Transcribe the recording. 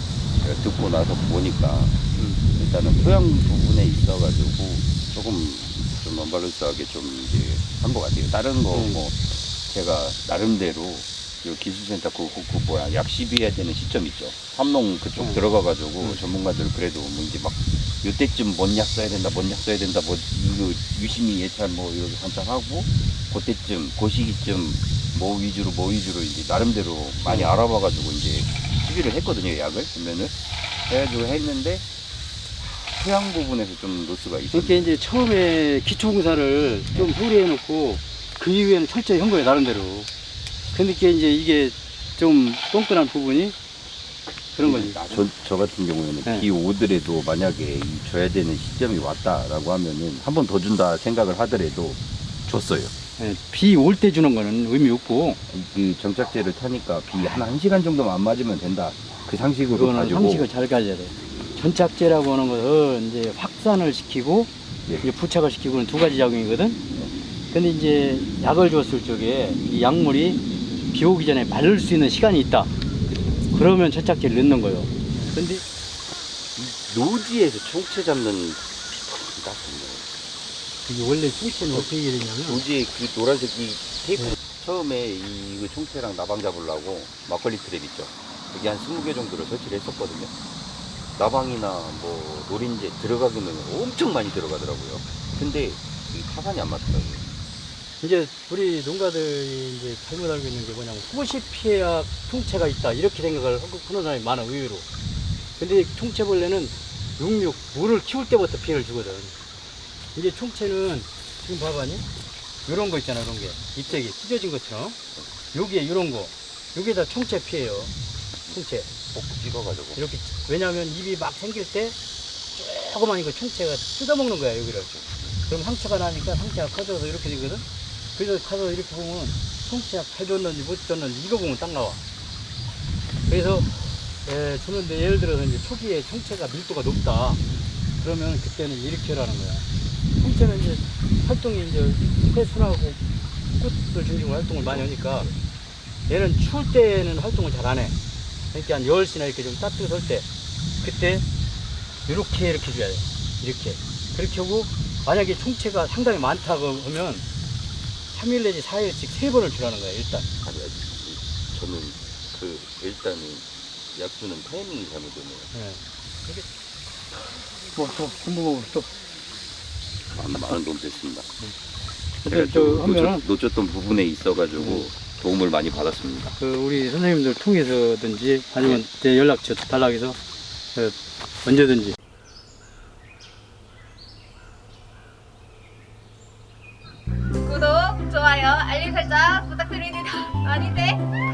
제가 듣고 나서 보니까 일단은 토양 부분에 있어가지고 조금 좀 언밸런스하게 좀 이제 한 것 같아요. 다른 거 음. 뭐 제가 나름대로 요 기술센터 그, 그, 그 뭐야 약 시비해야 되는 시점 있죠. 삼농 그쪽 음. 들어가가지고 음. 전문가들 그래도 뭐 이제 막 요때쯤 뭔 약 써야 된다, 뭔 약 써야 된다, 뭐 이거 유심히 예찬 뭐 이렇게 한창하고 그때쯤 그 시기쯤 뭐 위주로 뭐 위주로 이제 나름대로 많이 음. 알아봐가지고 이제 시비를 했거든요 약을 보면은 해가지고 했는데 토양 부분에서 좀 로스가 있어요. 그러니까 이제 처음에 기초공사를 좀 소리해 놓고 그 이후에는 철저히 한 거예요, 나름대로. 근데 이게 이제 이게 좀 똥끈한 부분이 그런 거지. 저, 저 같은 경우에는 네. 비 오더라도 만약에 이 줘야 되는 시점이 왔다라고 하면은 한 번 더 준다 생각을 하더라도 줬어요. 예, 비올 때 주는 거는 의미 없고, 그 정착제를 타니까 비 한 1시간 정도만 안 맞으면 된다. 그 상식으로 그거는 가지고 상식을 잘 가져야 돼. 전착제라고 하는 것은 이제 확산을 시키고, 예. 이제 부착을 시키고는 두 가지 작용이거든. 근데 이제 약을 줬을 적에 이 약물이 비 오기 전에 마를 수 있는 시간이 있다. 그러면 전착제를 넣는 거예요. 근데 노지에서 총체 잡는 비법이 같은데 이게 원래 충치는 어떻게 되냐면, 노지에 그 노란색 이 테이프 네. 처음에 이 총체랑 나방 잡으려고 막걸리 트랩 있죠. 여기 한 20개 정도를 설치를 했었거든요. 나방이나 뭐 노린재 들어가기는 엄청 많이 들어가더라고요. 근데 이 타산이 안 맞더라고요. 이제 우리 농가들이 이제 잘못 알고 있는 게 뭐냐면 후식 피해약 총체가 있다 이렇게 생각을 하고 하는 사람이 많아 의외로. 근데 총체벌레는 육육 물을 키울 때부터 피해를 주거든. 이제 총체는 지금 봐봐니? 요런 거 있잖아 이런 게. 잎색이 찢어진 것처럼. 여기에 요런 거. 여기에다 총체 피해요. 총체 복 찍어가지고. 이렇게 왜냐하면 입이 막 생길 때 조그만 이거 총체가 뜯어먹는 거야 여기를 그럼 상처가 나니까 상처가 커져서 이렇게 되거든? 그래서 가서 이렇게 보면 총체가 잘 줬는지 못 줬는지 이거 보면 딱 나와. 그래서 에, 주는데 예를 들어서 이제 초기에 총체가 밀도가 높다. 그러면 그때는 이렇게 하라는 거야. 총체는 이제 활동이 이제 폐순하고 꽃을 중심으로 활동을 많이 하니까 얘는 추울 때는 활동을 잘 안 해. 그러니까 한 10시나 이렇게 좀 따뜻할 때 그때 이렇게 이렇게 줘야 돼. 이렇게. 그렇게 하고 만약에 총체가 상당히 많다고 하면 3일 내지 4일씩 3번을 주라는 거야, 일단. 아니, 아니, 저는 그 일단은 약 주는 타이밍이 잘못되네요. 예. 이게 뭐, 또, 먹어, 또. 많은, 많은 도움 됐습니다. 제가 저좀 하면은 놓쳤, 놓쳤던 부분에 있어가지고 도움을 많이 받았습니다. 그 우리 선생님들 통해서든지 아니면 제 연락처 달락해서 그 언제든지 구독, 좋아요, 알림 설정 부탁드립니다. 아닌데?